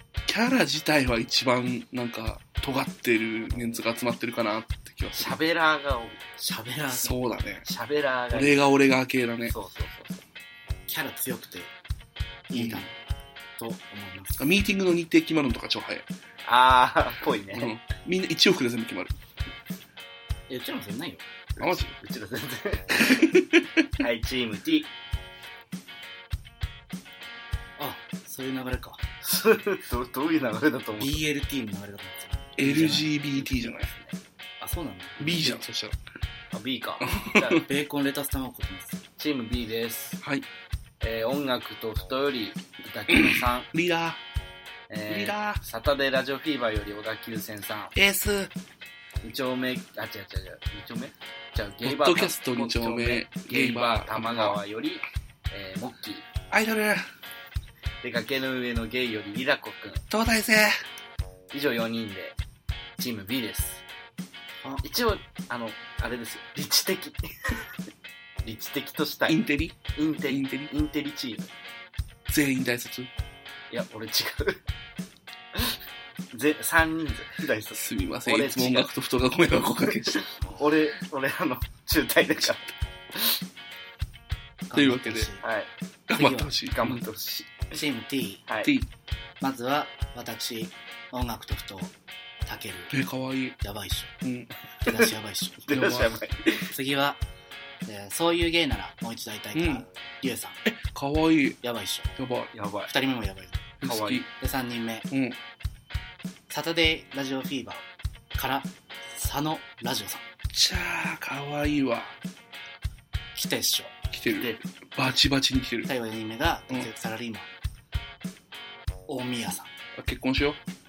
キャラ自体は一番なんか尖ってるメンツが集まってるかなって気がすシるャ。ベラーが多い、喋らずそうだね。シャベラーがいい俺が俺が系だね。そうそうそうそう。キャラ強くていいなと思いますミーティングの日程決まるのとか超早い。あー、っぽいうね。ん。みんな1億で全部決まる。えうちらもそんなんよあ、マジうちら 全然。はい、チーム T。あそういう流れかどどういう流れだと思う BLT の流れだと思って ?LGBT じゃない。たあそうなんだ B じゃん、そしたら。あ、B か。じゃあ、ベーコンレタス卵こきますチーム B です。はい。えー、音楽と太より、小田急さん。リーダー、リーえー、ダー、サタデーラジオフィーバーより小田急線さん。エース、二丁目、あ、違う違う違う、二丁目じゃあ、ポゲイッバー。ドキャスト2丁目、ゲイバー、玉川、より、えー、モッキー。アイドル、で、崖の上のゲイよりリラコくん。東大生、以上4人で、チーム B ですあ。一応、あの、あれですよ、理知的。 理知的としたイい。ンテリ、インテイリン、テリ、インテリチーム。全員大卒。いや、俺違う。 ぜ、3人で、大 卒。すみません、俺いつも音楽と布団がご迷惑をおかけして。俺、俺、あの、中退だから。というわけではい。頑張ってほしい。頑張ってほしい。チーム T はい。 T まずは私音楽とふとたけるえ、かわいい。やばいっしうん。ょ出だしやばいっし出だしやばい。ょ次は、えーそういう芸ならもう一度会いたいから、うんゆうさんかわいい。やばいっしょやばい。やばい。 2人目もやばいよかわいいで3人目好き。うん。サタデーラジオフィーバーから佐野ラジオさんちゃあ、かわいいわ。来てっしょ来てるで。バチバチに来てる。最後4人目が独力サラリーマン、大宮さんあ結婚しよ